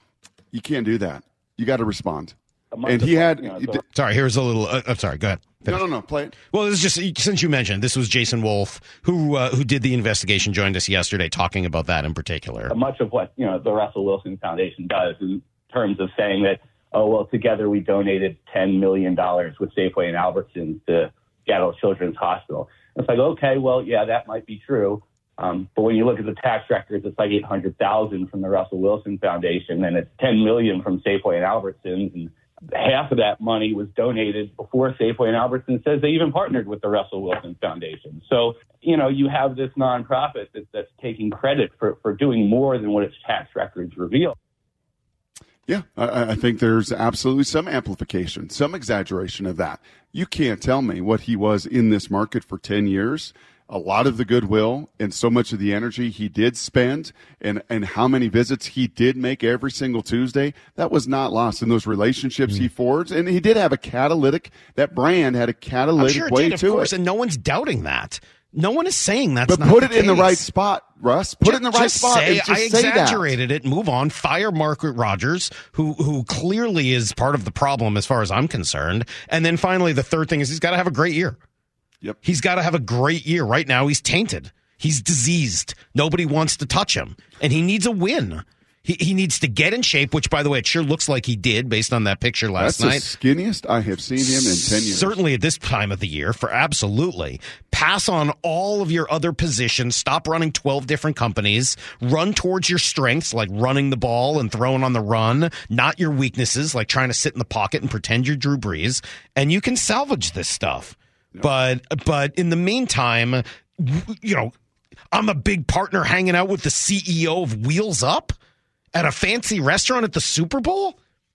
You can't do that. You got to respond. And he had. Sorry, here's a little. Uh, I'm sorry. Go ahead. no, no, no. Play it. Well, this is just since you mentioned this was Jason Wolf who uh, who did the investigation, joined us yesterday talking about that in particular. much of what you know the Russell Wilson Foundation does in terms of saying that oh well together we donated ten million dollars with Safeway and Albertsons to Seattle Children's Hospital. It's like okay, well yeah that might be true, um, but when you look at the tax records, it's like eight hundred thousand from the Russell Wilson Foundation, and it's ten million from Safeway and Albertsons, and half of that money was donated before Safeway and Albertsons says they even partnered with the Russell Wilson Foundation. So, you know, you have this nonprofit that, that's taking credit for, for doing more than what its tax records reveal. Yeah, I, I think there's absolutely some amplification, some exaggeration of that. You can't tell me what he was in this market for 10 years. A lot of the goodwill and so much of the energy he did spend and, and how many visits he did make every single Tuesday, that was not lost in those relationships he mm. forged. And he did have a catalytic, that brand had a catalytic sure way did, of to course, it. and no one's doubting that. No one is saying that's But not put it the in the right spot, Russ. Put it in the right Just spot. Say, just I say exaggerated it. Move on. Fire Mark Rogers, who who clearly is part of the problem as far as I'm concerned. And then finally, the third thing is he's got to have a great year. Yep. He's got to have a great year. Right now, he's tainted. He's diseased. Nobody wants to touch him, and he needs a win. He, he needs to get in shape, which, by the way, it sure looks like he did based on that picture last That's night. the skinniest I have seen him in 10 years. Certainly at this time of the year, for absolutely. Pass on all of your other positions. Stop running 12 different companies. Run towards your strengths, like running the ball and throwing on the run, not your weaknesses, like trying to sit in the pocket and pretend you're Drew Brees. And you can salvage this stuff. But, but in the meantime, you know, I'm a big partner hanging out with the CEO of Wheels Up at a fancy restaurant at the Super Bowl.